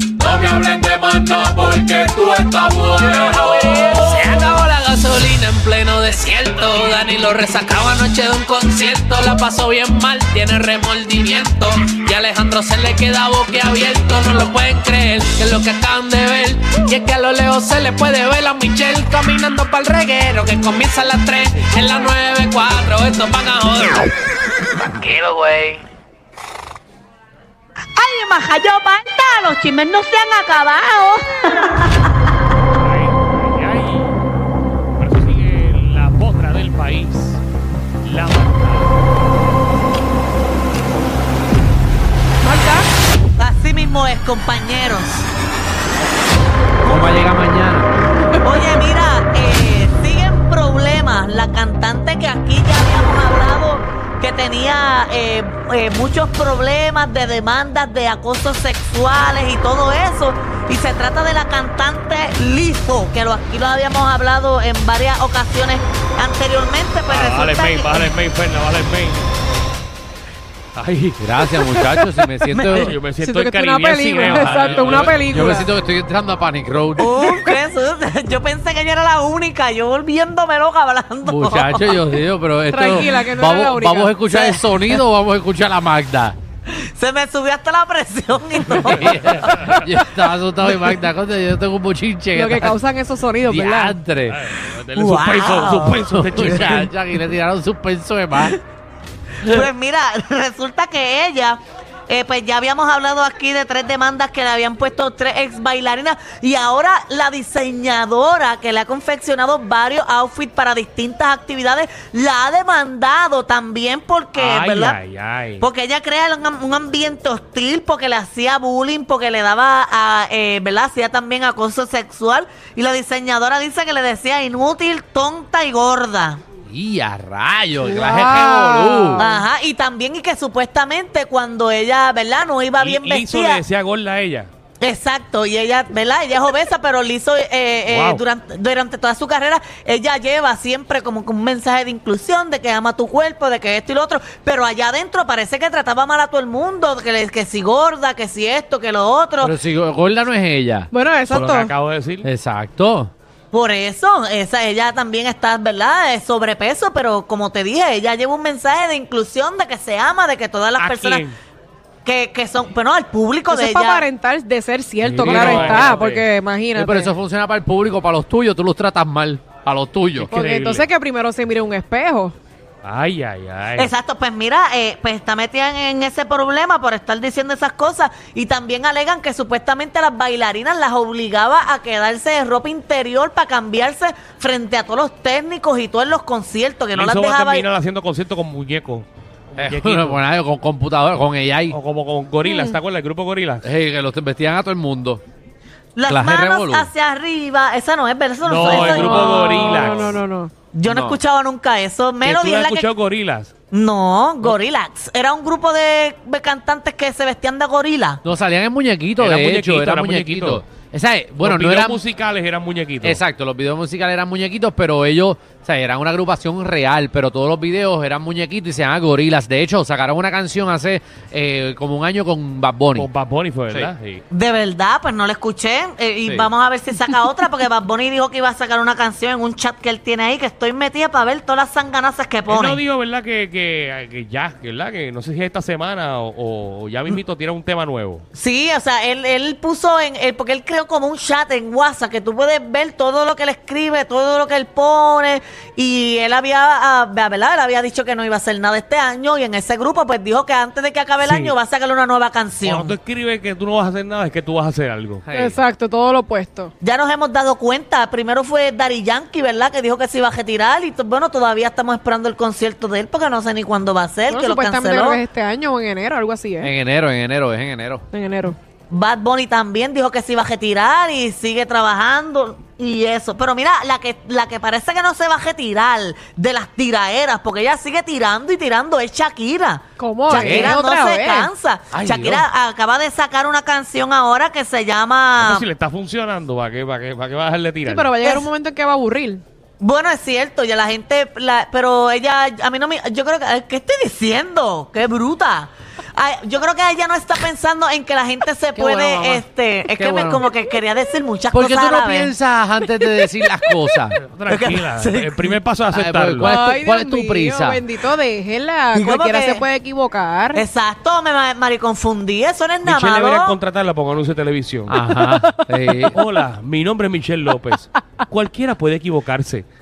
lo resacaba anoche de un concierto. La pasó bien mal, tiene remordimiento. Y a Alejandro se le queda boquiabierto. No lo pueden creer, que es lo que acaban de ver. Y es que a lo lejos se le puede ver a Michelle caminando para el reguero que comienza a las 3 en las 9.4. Estos van a joder. Tranquilo, güey. ¡Ay, maja, yo basta! ¡Los chismes no se han acabado! Ay, ay, ay. Por eso sigue la potra del país. La Magda. Así mismo es, compañeros. ¿Cómo llega mañana? Oye, mira, eh, siguen problemas. La cantante que aquí ya habíamos hablado que tenía eh, eh, muchos problemas de demandas de acosos sexuales y todo eso. Y se trata de la cantante Lizo, que lo, aquí lo habíamos hablado en varias ocasiones anteriormente. Ah, Pues Bájale el resulta main, que- bájale el main, Ferna, bájale el main. Ay, gracias muchachos. Si me siento, Yo me siento Siento que en esto es una Caribbean película, Cinema. exacto, Yo- una yo- película. yo me siento que estoy entrando a Panic Road. Oh, Jesús, yo pensé que yo era la única, yo volviéndome loca hablando. Muchachos, yo digo, pero esto. Tranquila, que no eres vamos, la única. ¿Vamos a escuchar el sonido o vamos a escuchar a Magda? Se me subió hasta la presión y todo. yo estaba asustado y Magda, contra, yo tengo un bochinche. Lo que causan esos sonidos, ¿verdad? Diantre. Ay, denle Wow. Suspenso, suspenso, este chisme. Muchacha, aquí le tiraron suspenso de más. Pues mira, resulta que ella, eh, pues ya habíamos hablado aquí de tres demandas que le habían puesto tres ex bailarinas y ahora la diseñadora que le ha confeccionado varios outfits para distintas actividades la ha demandado también porque, Ay, ¿verdad? ay, ay. Porque ella crea un, am- un ambiente hostil, porque le hacía bullying, porque le daba, a, eh, ¿verdad? Hacía también acoso sexual. Y la diseñadora dice que le decía inútil, tonta y gorda. Y a rayos, que la Oh. Wow. gente Ajá, y también y que supuestamente cuando ella, ¿verdad? No iba bien Liso le vestida. decía gorda a ella. Exacto, y ella, ¿verdad? Ella es obesa, pero Lizo, eh, eh, Wow. durante, durante toda su carrera, ella lleva siempre como que un mensaje de inclusión, de que ama tu cuerpo, de que esto y lo otro, pero allá adentro parece que trataba mal a todo el mundo, que, le- que si gorda, que si esto, que lo otro. Pero si gorda no es ella. Bueno, Por lo que exacto. acabo de decir. Exacto. Por eso, esa, ella también está, ¿verdad? Eh, sobrepeso, pero como te dije, ella lleva un mensaje de inclusión, de que se ama, de que todas las ¿A personas quién? que, que son, bueno, al público Eso de es ella. para aparentar de ser cierto, Sí, claro no, está, imagínate. porque Sí, imagínate. pero eso funciona para el público, para los tuyos, tú los tratas mal. A los tuyos. porque Increíble. entonces que primero se mire un espejo. Ay, ay, ay. Exacto, pues mira, eh, pues está metida en, en ese problema por estar diciendo esas cosas y también alegan que supuestamente las bailarinas las obligaba a quedarse de ropa interior para cambiarse frente a todos los técnicos y todos los conciertos, que no Lizzo las va a dejaba ir. terminar haciendo conciertos con muñecos. Con Eh, muñequitos. bueno, algo con computadora, con ella o como con Mm. gorilas, ¿te acuerdas? El grupo gorilas. que los vestían a todo el mundo. Las clase manos revolú. hacia arriba, esa no es verdad, eso No, eso- el grupo no, Gorillaz. No, no, no, no. Yo no, no. he escuchado nunca eso. ¿Que ¿Tú no Melody es has la que escuchado gorilas? No, Gorillax. Era un grupo de de cantantes que se vestían de gorila. No, salían en muñequitos, Era de hecho, muñequito, eran era muñequitos. muñequito. Esa es- bueno, Los no videos eran... musicales eran muñequitos. Exacto, los videos musicales eran muñequitos, pero ellos, o sea, eran una agrupación real, pero todos los videos eran muñequitos y se llamaban gorilas. De hecho, sacaron una canción hace eh, como un año con Bad Bunny. Con Bad Bunny fue, ¿verdad? Sí. De verdad, pues no la escuché. eh, y Sí. vamos a ver si saca otra, porque Bad Bunny dijo que iba a sacar una canción en un chat que él tiene ahí, que estoy metida para ver todas las sanganazas que Él pone. no dijo, ¿verdad? Que, que, que ya, que, ¿verdad? Que no sé si esta semana o, o ya mismito tiene un tema nuevo. Sí, o sea, él, él puso en, él- porque él creó como un chat en WhatsApp que tú puedes ver todo lo que él escribe, todo lo que él pone y él había, ah, ¿verdad? Él había dicho que no iba a hacer nada este año y en ese grupo pues dijo que antes de que acabe el Sí. año va a sacar una nueva Cuando canción. tú escribes que tú no vas a hacer nada, es que tú vas a hacer algo. Ah. Sí. Exacto, todo lo opuesto. Ya nos hemos dado cuenta, primero fue Dari Yankee, ¿verdad? Que dijo que se iba a retirar y to- bueno, todavía estamos esperando el concierto de él porque no sé ni cuándo va a ser, Bueno, que lo supuestamente canceló. creo que es este año o en enero, algo así, En ¿eh? enero, en enero, es en enero. En enero. Bad Bunny también dijo que se iba a retirar y sigue trabajando y eso. Pero mira, la que, la que parece que no se va a retirar de las tiraeras, porque ella sigue tirando y tirando, es Shakira. ¿Cómo Shakira es? no ¿Otra se vez? cansa. Ay, Shakira Dios. acaba de sacar una canción ahora que se No llama... sé si le está funcionando, ¿para qué, para qué, para qué vas a dejarle Sí, tirar? pero va a llegar Es- un momento en que va a aburrir. Bueno, es cierto, ya la gente, la- pero ella, a mí no me, yo creo que, ¿qué estoy diciendo? ¡Qué bruta! Ay, yo creo que ella no está pensando en que la gente se Qué puede, bueno, mamá. este, es Qué que me- bueno. como que quería decir muchas ¿Por qué cosas tú a la no vez. piensas antes de decir las cosas? Tranquila. Sí. El primer paso es Ay, pero aceptarlo. ¿cuál- es tu- es tu Dios mío, prisa? Bendito, déjenla. Digo, Cualquiera porque- se puede equivocar. Exacto, me ma- mariconfundí, eso no es nada Michelle debería malo. contratarla por un anuncio de televisión. Ajá. sí. Hola, mi nombre es Michelle López. Cualquiera puede equivocarse.